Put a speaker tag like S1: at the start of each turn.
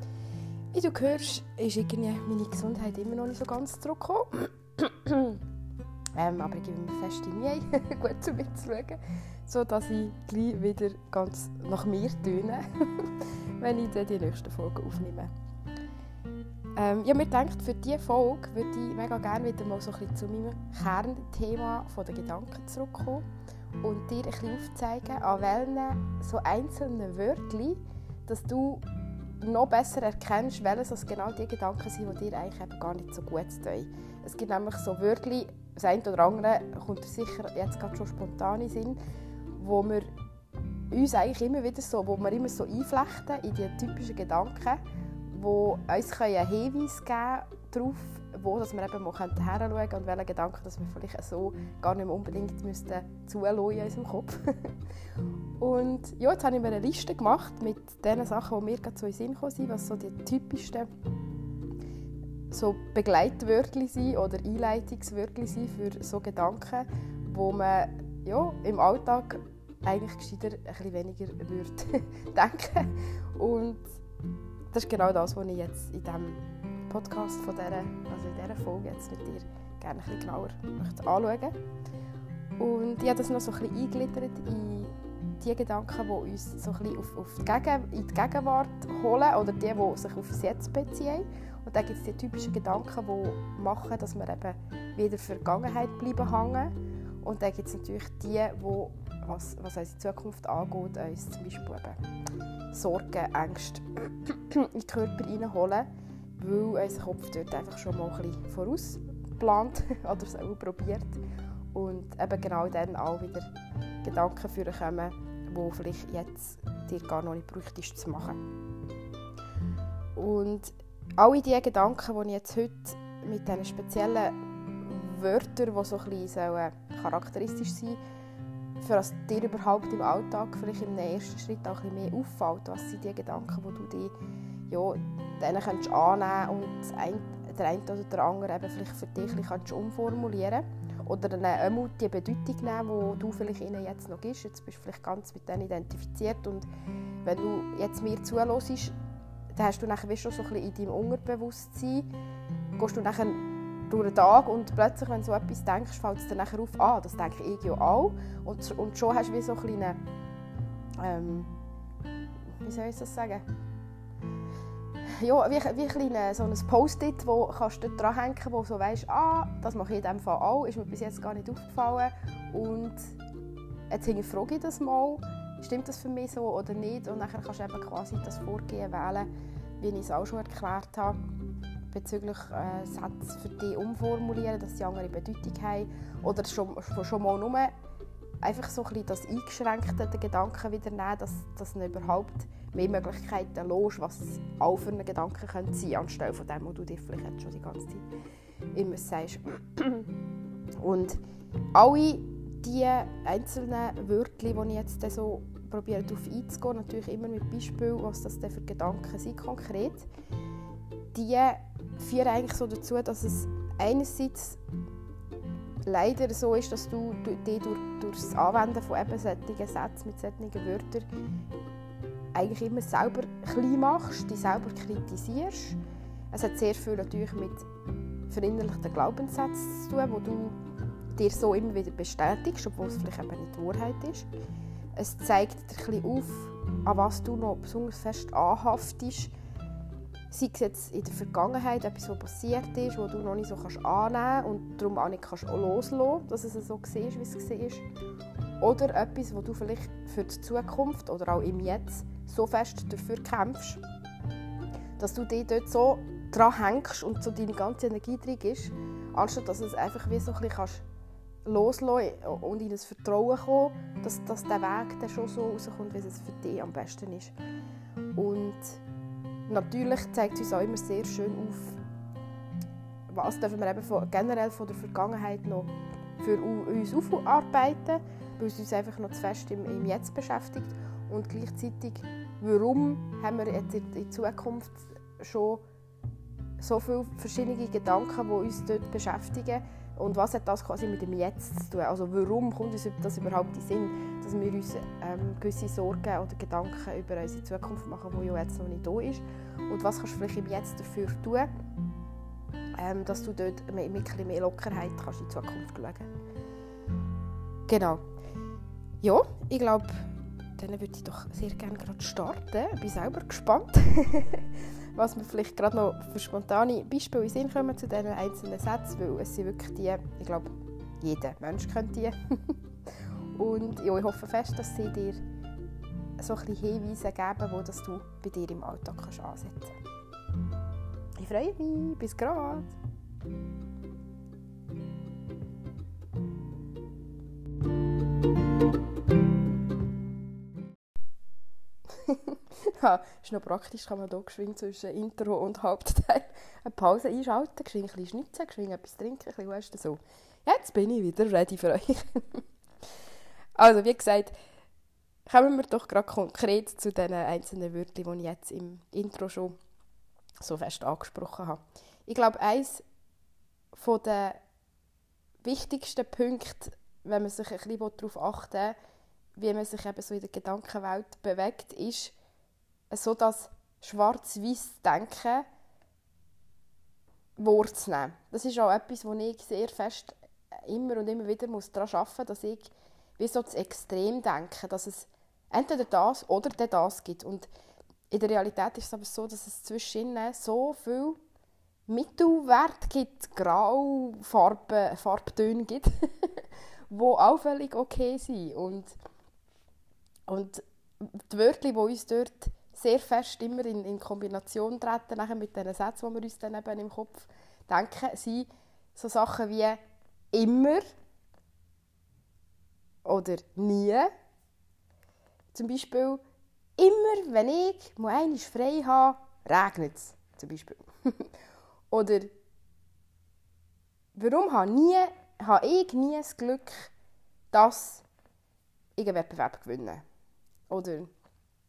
S1: Wie du hörst, ist irgendwie meine Gesundheit immer noch nicht so ganz zurückgekommen. ähm, aber ich gebe mir feste Mühe, gut zu mir zu schauen, sodass ich gleich wieder ganz nach mir töne, wenn ich dann die nächste Folge aufnehme. Ähm, ja, mir denkt, für diese Folge würde ich mega gerne wieder mal so ein bisschen zu meinem Kernthema der Gedanken zurückkommen und dir ein bisschen aufzeigen, an welchen so einzelnen Wörtern, dass du noch besser erkennst, welches das genau die Gedanken sind, die dir eigentlich eben gar nicht so gut tun. Es gibt nämlich so Wörter, das eine oder andere kommt sicher jetzt gerade schon spontan in Sinn, wo wir uns eigentlich immer wieder so, wo wir immer so einflechten in die typischen Gedanken wo uns einen Hinweis geben darauf, wo dass wir eben mal hinschauen können und welche Gedanken dass wir vielleicht so gar nicht mehr unbedingt müssten zulassen in unserem Kopf. und ja, jetzt habe ich mir eine Liste gemacht mit den Sachen, die mir gerade so in den Sinn gekommen sind, was so die typischsten so Begleitwörter sind oder Einleitungswörter sind für so Gedanken, wo man ja, im Alltag eigentlich gescheiter ein bisschen weniger würde denken und das ist genau das, was ich jetzt in diesem Podcast von dieser, also in dieser Folge jetzt mit dir gerne ein bisschen genauer möchte anschauen Und ich habe das noch so ein bisschen eingegliedert in die Gedanken, die uns so ein bisschen auf, auf die Gegen, in die Gegenwart holen oder die, die sich auf das Jetzt beziehen. Und dann gibt es die typischen Gedanken, die machen, dass wir eben wieder Vergangenheit bleiben hängen. Und dann gibt es natürlich die, die, was, was unsere Zukunft angeht, uns zum Beispiel eben Sorgen, Ängste in den Körper reinholen, weil unser Kopf dort einfach schon mal ein bisschen vorausplant oder es auch probiert und eben genau dann auch wieder Gedanken führen kommen, die vielleicht jetzt dir gar noch nicht bräuchtest zu machen. Und alle diese Gedanken, die ich jetzt heute mit diesen speziellen Wörtern, die so ein bisschen charakteristisch sind, für dass dir überhaupt im Alltag vielleicht im ersten Schritt auch ein mehr auffällt, was sind die Gedanken, die du dir ja, denen kannst annehmen und ein, der eine oder der andere eben vielleicht für dich kannst umformulieren oder dann auch die Bedeutung nehmen, die du vielleicht ihnen jetzt noch gibst. Jetzt bist du vielleicht ganz mit denen identifiziert und wenn du jetzt mir zuhörst, dann hast du nachher schon so ein bisschen in deinem Unterbewusstsein, gehst du nachher durch den Tag und plötzlich, wenn du so etwas denkst, fällt es dir nachher auf, ah, das denke ich ja auch. Und, und schon hast du wie so ein ähm, wie soll ich das sagen? Ja, wie, wie kleine, so ein Post-it, wo kannst du dran hängen, wo so weißt, ah, das mache ich in diesem Fall auch, ist mir bis jetzt gar nicht aufgefallen und jetzt hinterfrage ich das mal, stimmt das für mich so oder nicht und dann kannst du eben quasi das Vorgehen wählen, wie ich es auch schon erklärt habe bezüglich äh, Sätze für dich umformulieren, dass sie andere Bedeutung haben. Oder schon, schon mal nur einfach so ein das eingeschränkte Gedanken wieder nehmen, dass, dass du überhaupt mehr Möglichkeiten los, was auch für einen Gedanken könnte sein, anstelle von dem, was du dir vielleicht schon die ganze Zeit immer sagst. Und alle diese einzelnen Wörter, die ich jetzt so probiere darauf einzugehen, natürlich immer mit Beispiel, was das denn für Gedanken sind konkret, die führen eigentlich so dazu, dass es einerseits leider so ist, dass du dich durch, durch das Anwenden von eben solchen Sätzen mit solchen Wörtern eigentlich immer selber klein machst, dich selber kritisierst. Es hat sehr viel natürlich mit verinnerlichten Glaubenssätzen zu tun, wo du dir so immer wieder bestätigst, obwohl es vielleicht eben nicht die Wahrheit ist. Es zeigt dir ein bisschen auf, an was du noch besonders fest anhaftest sei es jetzt in der Vergangenheit etwas, was passiert ist, wo du noch nicht so kannst annehmen kannst und darum auch nicht kannst auch loslassen dass es so siehst, wie es war. Oder etwas, wo du vielleicht für die Zukunft oder auch im Jetzt so fest dafür kämpfst, dass du dich dort so dran hängst und so deine ganze Energie drin ist, anstatt dass es einfach wie so ein bisschen loslassen und in das Vertrauen kommen, dass, dass der Weg dann schon so rauskommt, wie es für dich am besten ist. Und Natürlich zeigt es uns auch immer sehr schön auf, was dürfen wir eben von, generell von der Vergangenheit noch für uns aufarbeiten, weil es uns einfach noch zu fest im, im Jetzt beschäftigt. Und gleichzeitig, warum haben wir jetzt in, in Zukunft schon so viele verschiedene Gedanken, die uns dort beschäftigen, Und was hat das quasi mit dem Jetzt zu tun? Also warum kommt uns das überhaupt in Sinn, dass wir uns ähm, gewisse Sorgen oder Gedanken über unsere Zukunft machen, die ja jetzt noch nicht da ist? Und was kannst du vielleicht im Jetzt dafür tun, ähm, dass du dort mit, mit ein mehr Lockerheit kannst in die Zukunft schauen Genau. Ja, ich glaube, dann würde ich doch sehr gerne gerade starten. Ich bin selber gespannt, was mir vielleicht gerade noch für spontane Beispiele in Sinn kommen zu diesen einzelnen Sätzen, weil es sind wirklich die, ich glaube, jeder Mensch könnte die. Und ja, ich hoffe fest, dass sie dir so ein Hinweise geben, wo das du bei dir im Alltag kannst ansetzen kannst. Ich freue mich. Bis gerade. ja, ist noch praktisch, kann man hier geschwind zwischen Intro und Hauptteil eine Pause einschalten, geschwind ein bisschen schnitzen, geschwind etwas trinken, ein bisschen so. Jetzt bin ich wieder ready für euch. also, wie gesagt, kommen wir doch gerade konkret zu den einzelnen Wörtern, die ich jetzt im Intro schon so fest angesprochen habe. Ich glaube, eines der wichtigsten Punkte, wenn man sich ein bisschen darauf achten will, wie man sich eben so in der Gedankenwelt bewegt, ist so das schwarz-weiß Denken wahrzunehmen. Das ist auch etwas, wo ich sehr fest immer und immer wieder muss daran arbeiten muss, dass ich wie so das Extrem denke, dass es entweder das oder das gibt. Und in der Realität ist es aber so, dass es zwischen so viel Mittelwert gibt, Grau, Farben, Farbtöne gibt, auch völlig okay sind. Und, und die Wörter, die uns dort sehr fest immer in, in Kombination treten, nachher mit den Sätzen, die wir uns dann eben im Kopf denken, sind so Sachen wie immer oder nie. Zum Beispiel, immer wenn ich mal einmal frei habe, regnet es. Zum Beispiel. oder warum habe, nie, habe ich nie das Glück, dass ich einen Wettbewerb gewinne? Oder